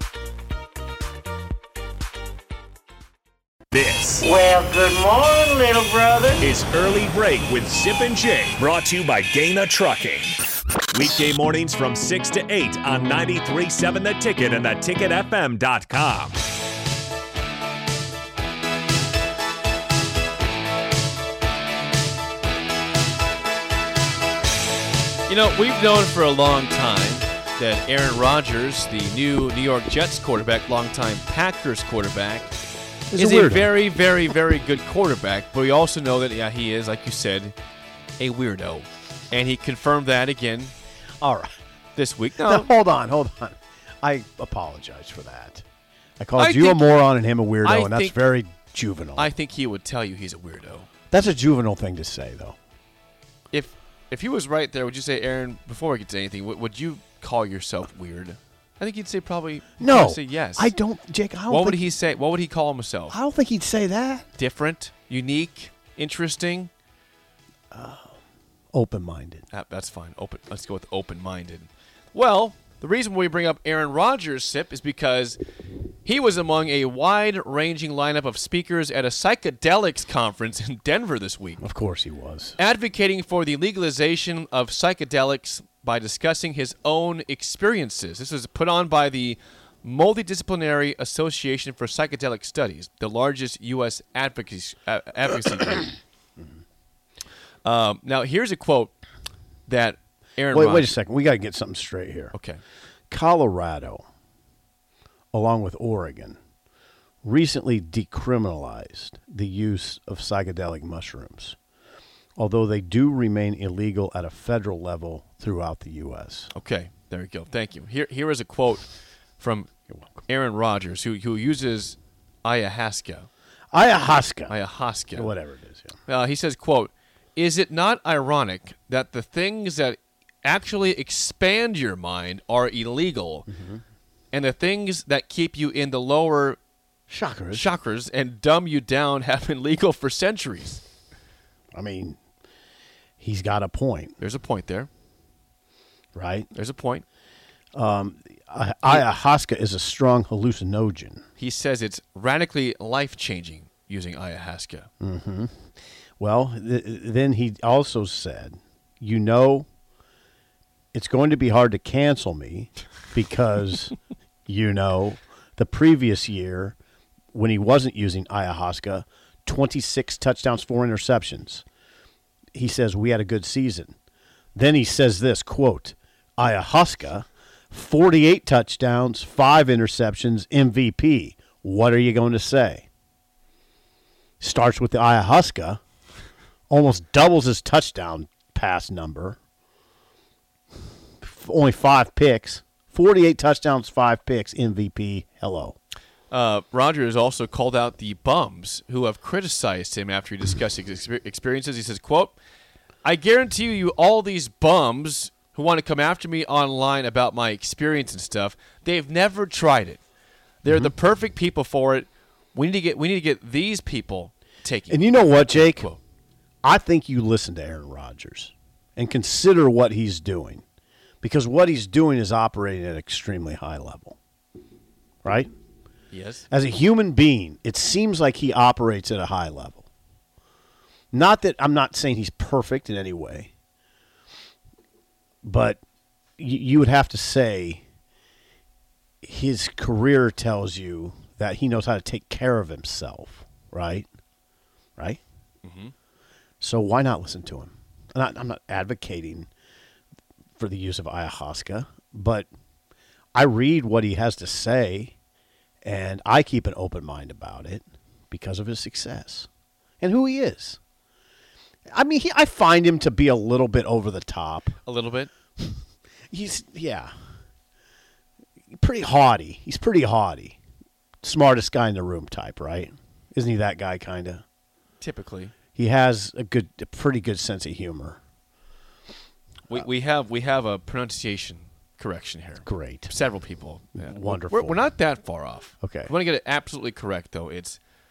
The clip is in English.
This Well, good morning, little brother. is Early Break with Zip and Jay, brought to you by Dana Trucking. Weekday mornings from 6 to 8 on 93.7 The Ticket and theticketfm.com. You know, we've known for a long time that Aaron Rodgers, the new New York Jets quarterback, longtime Packers quarterback, is a, very, very, very good quarterback. But we also know that, yeah, he is, like you said, a weirdo. And he confirmed that again All right. this week. Now, No, hold on, hold on. I apologize for that. I called I you think- a moron and him a weirdo, I and that's think- very juvenile. I think he would tell you he's a weirdo. that's a juvenile thing to say, though. If if he was right there, would you say, Aaron, before I get to anything, would, would you call yourself weird? I think he'd say probably No, probably say yes. I don't, Jake. I don't. What would think- he say? What would he call himself? I don't think he'd say that. Different, unique, interesting. Open-minded. That, that's fine. Open. Let's go with open-minded. Well, the reason we bring up Aaron Rodgers' sip is because he was among a wide-ranging lineup of speakers at a psychedelics conference in Denver this week, Of course he was. advocating for the legalization of psychedelics by discussing his own experiences. This was put on by the Multidisciplinary Association for Psychedelic Studies, the largest U.S. advocacy, uh, advocacy group. Um, now, here's a quote that Aaron. Wait, wait a Rodgers- second. We got to get something straight here. Okay. Colorado, along with Oregon, recently decriminalized the use of psychedelic mushrooms, although they do remain illegal at a federal level throughout the U.S. Okay. There you go. Thank you. Here, here is a quote from Aaron Rodgers, who who uses ayahuasca. Ayahuasca, Ayahuasca. whatever it is. Yeah. Uh, he says, "quote Is it not ironic that the things that actually expand your mind are illegal, and the things that keep you in the lower Shockers. chakras and dumb you down have been legal for centuries?" I mean, he's got a point, There's a point there. right? There's a point. Uh, ayahuasca is a strong hallucinogen. He says it's radically life changing using ayahuasca. Well, th- then he also said, "You know, it's going to be hard to cancel me because you know, the previous year when he wasn't using ayahuasca, 26 touchdowns, four interceptions. He says we had a good season. Then he says this, quote, ayahuasca, 48 touchdowns, five interceptions, MVP. What are you going to say? Starts with the ayahuasca almost doubles his touchdown pass number. F- Only five picks, 48 touchdowns, five picks, MVP. Hello. Uh, Rogers also called out the bums who have criticized him after he discussed his exper- experiences. He says, "quote I guarantee you, you all these bums who want to come after me online about my experience and stuff, they've never tried it. They're the perfect people for it. We need to get we need to get these people taking." And you know what, Jake? Quote. I think you listen to Aaron Rodgers and consider what he's doing because what he's doing is operating at an extremely high level, right? yes, As a human being, it seems like he operates at a high level. Not that I'm not saying he's perfect in any way, but y- you would have to say his career tells you that he knows how to take care of himself, right? Right? So why not listen to him? And I, I'm not advocating for the use of ayahuasca, but I read what he has to say and I keep an open mind about it because of his success and who he is. I mean, he, I find him to be a little bit over the top. a little bit. He's yeah, pretty haughty. He's pretty haughty, smartest guy in the room type, right? Isn't he that guy? Kinda. Typically, He has a good, a pretty good sense of humor. we, we have we have a pronunciation correction here. Great. Several people. Yeah. We're- Wonderful. We're, we're not that far off. Okay. I want to get it absolutely correct though. It's